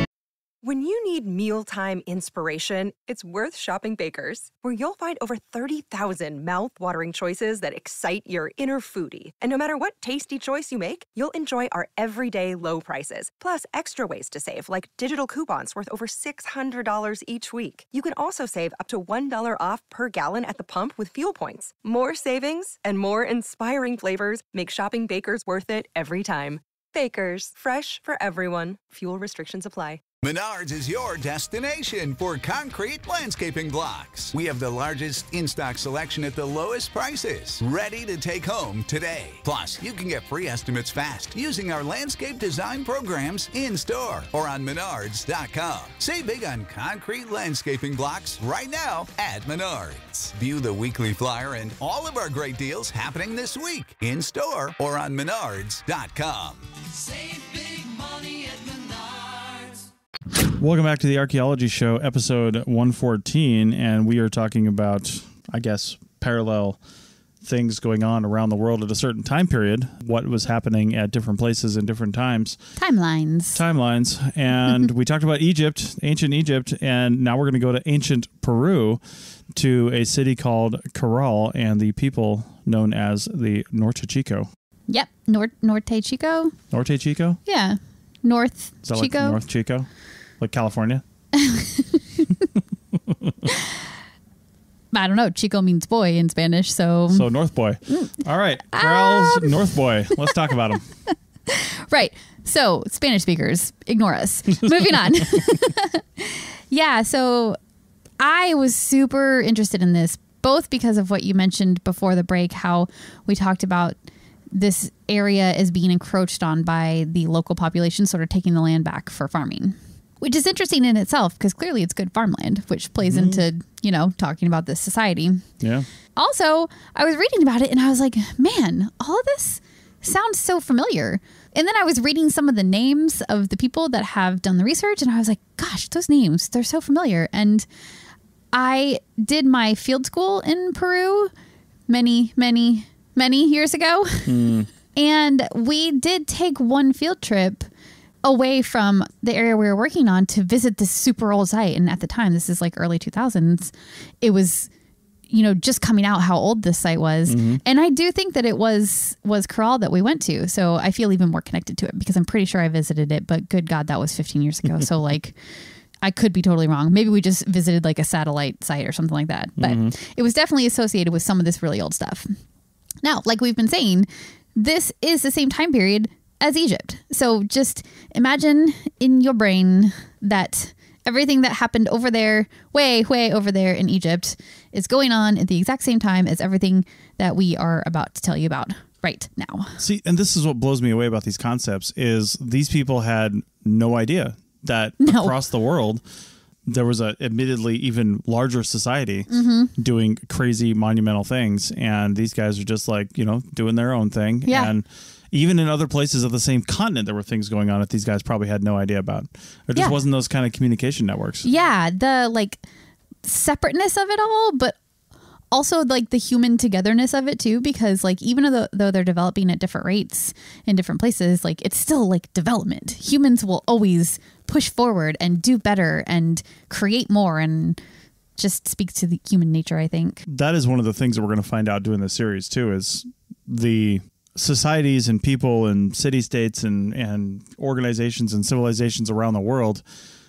When you need mealtime inspiration, it's worth shopping Baker's, where you'll find over 30,000 mouth-watering choices that excite your inner foodie. And no matter what tasty choice you make, you'll enjoy our everyday low prices, plus extra ways to save, like digital coupons worth over $600 each week. You can also save up to $1 off per gallon at the pump with fuel points. More savings and more inspiring flavors make shopping Baker's worth it every time. Baker's, fresh for everyone. Fuel restrictions apply. Menards is your destination for concrete landscaping blocks. We have the largest in stock selection at the lowest prices. Ready to take home today. Plus, you can get free estimates fast using our landscape design programs in store or on menards.com. Save big on concrete landscaping blocks right now at Menards. View the weekly flyer and all of our great deals happening this week in store or on menards.com. Welcome back to the Archaeology Show, episode 114, and we are talking about, I guess, parallel things going on around the world at a certain time period, what was happening at different places in different times, timelines. timelines. And we talked about Egypt, ancient Egypt, and now we're going to go to ancient Peru to a city called Caral and the people known as the Norte Chico. Yep, North Norte Chico. Norte Chico? Yeah, North Chico. like North Chico? Like California? I don't know. Chico means boy in Spanish, so, So North Boy. Mm. All right. Caral's um. North Boy. Let's talk about him. right. So Spanish speakers, ignore us. Moving on. yeah. So I was super interested in this, both because of what you mentioned before the break, how we talked about this area is being encroached on by the local population, sort of taking the land back for farming. Which is interesting in itself because clearly it's good farmland, which plays mm-hmm. into, you know, talking about this society. Yeah. Also, I was reading about it and I was like, man, all of this sounds so familiar. And then I was reading some of the names of the people that have done the research and I was like, gosh, those names, they're so familiar. And I did my field school in Peru many, many, many years ago. Hmm. And we did take one field trip away from the area we were working on to visit this super old site. And at the time, this is like early 2000s, it was you know just coming out how old this site was. Mm-hmm. And i do think that it was was Caral that we went to. So i feel even more connected to it because i'm pretty sure i visited it but good god that was 15 years ago. So like i could be totally wrong. Maybe we just visited like a satellite site or something like that. But mm-hmm. it was definitely associated with some of this really old stuff. Now, like we've been saying, this is the same time period as Egypt. So just imagine in your brain that everything that happened over there, way, way over there in Egypt, is going on at the exact same time as everything that we are about to tell you about right now. See, and this is what blows me away about these concepts is these people had no idea that No. across the world there was a admittedly even larger society Mm-hmm. doing crazy monumental things and these guys are just like, you know, doing their own thing Yeah. and even in other places of the same continent there were things going on that these guys probably had no idea about. There just Yeah. wasn't those kind of communication networks. Yeah, the like separateness of it all, but also like the human togetherness of it too because like even though, though they're developing at different rates in different places like it's still like development humans will always push forward and do better and create more and just speaks to the human nature i think that is one of the things that we're going to find out doing this series too is the societies and people and city states and and organizations and civilizations around the world